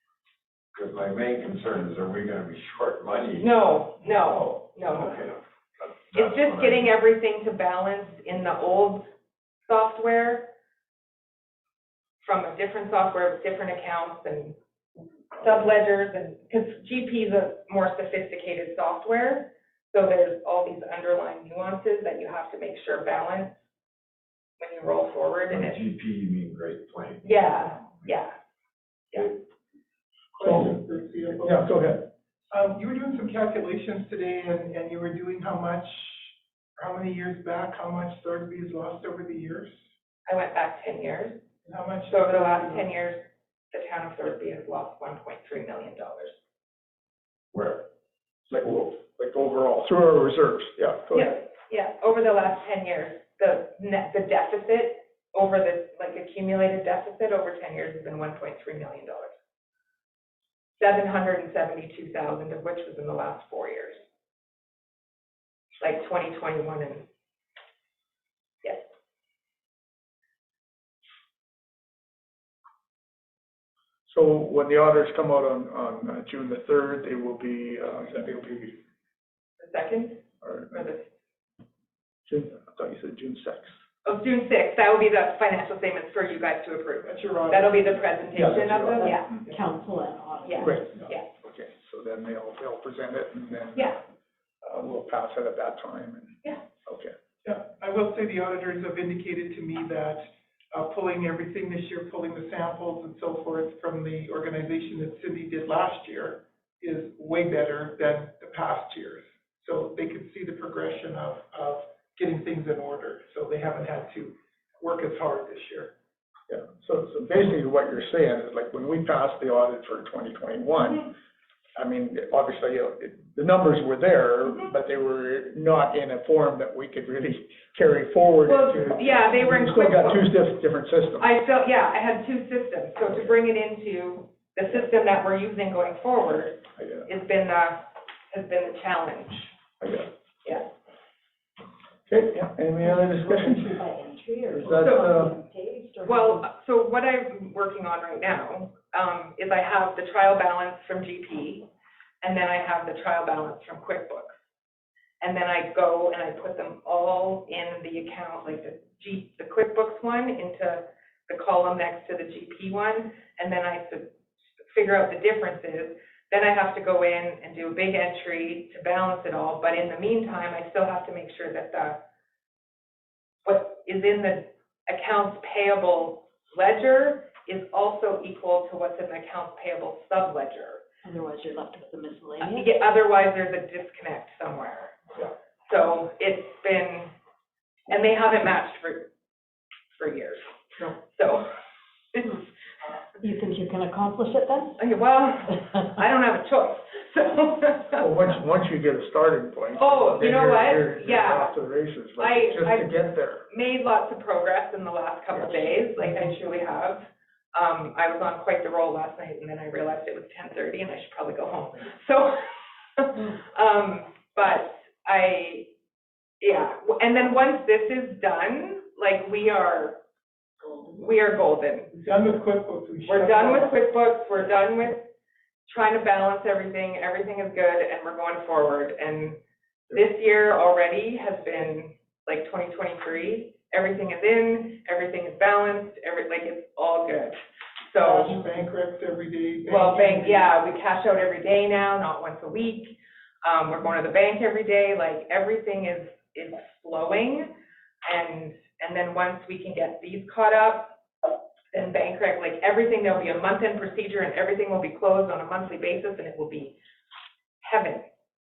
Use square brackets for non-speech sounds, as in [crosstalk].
Because my main concern is, are we gonna be short money? No, no, no, no, no. Okay. It's just getting everything to balance in the old software from a different software with different accounts and subledgers and, because GP is a more sophisticated software. So there's all these underlying nuances that you have to make sure balance when you roll forward and it's, GP, you mean Great Plains. yeah, yeah. Question for the CFO. Yeah, go ahead. Um, you were doing some calculations today and, and you were doing how much, how many years back, how much Thorsby has lost over the years? I went back ten years. And how much? So over the last ten years, the town of Thorsby has lost one point three million dollars. Where? Like, o- like overall. Through our reserves, yeah, go ahead. Yeah, yeah, over the last ten years, the net, the deficit over the, like accumulated deficit over ten years has been one point three million dollars. Seven hundred and seventy-two thousand of which was in the last four years. Like twenty twenty-one and, yes. So when the auditors come out on, on uh, June the third, they will be, uh, they'll be, The second, or, uh, or the, June, I thought you said June sixth. oh, June sixth, that will be the financial statements for you guys to approve. That's your audit. That'll be the Yeah, presentation that's of them, right. yeah, council and audit. yeah. Great, Yeah. okay, so then they'll, they'll present it and then. Yeah. Uh, we'll pass it at that time and. Yeah. Okay, Yeah, I will say the auditors have indicated to me that, uh, pulling everything this year, pulling the samples and so forth from the organization that Cindy did last year is way better than the past years. So they could see the progression of, of getting things in order, so they haven't had to work as hard this year. yeah, so, so basically what you're saying is like when we passed the audit for twenty twenty-one, I mean, obviously, you know, it- the numbers were there, Mhm. but they were not in a form that we could really carry forward Well, into. yeah, they were in We've Still got two QuickBooks. diff- different systems. I felt, yeah, I had two systems, so to bring it into the system that we're using going forward I get it, has been, uh, has been the challenge. I get it. Yeah. Okay, yeah, any other discussion? By entry or? Is that, uh, Based or- Well, so what I'm working on right now, um, is I have the trial balance from GP, and then I have the trial balance from QuickBooks. And then I go and I put them all in the account, like the G, the QuickBooks one into the column next to the GP one, and then I fi- figure out the differences. Then I have to go in and do a big entry to balance it all, but in the meantime, I still have to make sure that the, what is in the accounts payable ledger is also equal to what's in the accounts payable subledger. Otherwise, you're left with the Uh, miscellaneous. yeah, Otherwise, there's a disconnect somewhere. So it's been, and they haven't matched for, for years. No. So, [laughs] it's, You think you can accomplish it then? [laughs] okay, well, [laughs] I don't have a choice, Well, so. once, once you get a starting point. Oh, you then know you're- what? you're- you're Yeah. Off to the races, like, I- just I- to get there. Made lots of progress in the last couple of days, like I truly have. Um, I was on quite the roll last night and then I realized it was ten thirty and I should probably go home. So, [laughs] um, but I, yeah, w- and then once this is done, like we are, we are golden. Done with QuickBooks. we We're shut done down. with QuickBooks, we're done with trying to balance everything, everything is good, and we're going forward. And this year already has been, like, twenty twenty-three, everything is in, everything is balanced, every, like, it's all good. So, Cash Bankrupt every day. well, bank, every day. yeah, we cash out every day now, not once a week. Um, we're going to the bank every day, like, everything is, is flowing. And, and then once we can get these caught up, then bank rec, like, everything, there'll be a month-end procedure and everything will be closed on a monthly basis and it will be heaven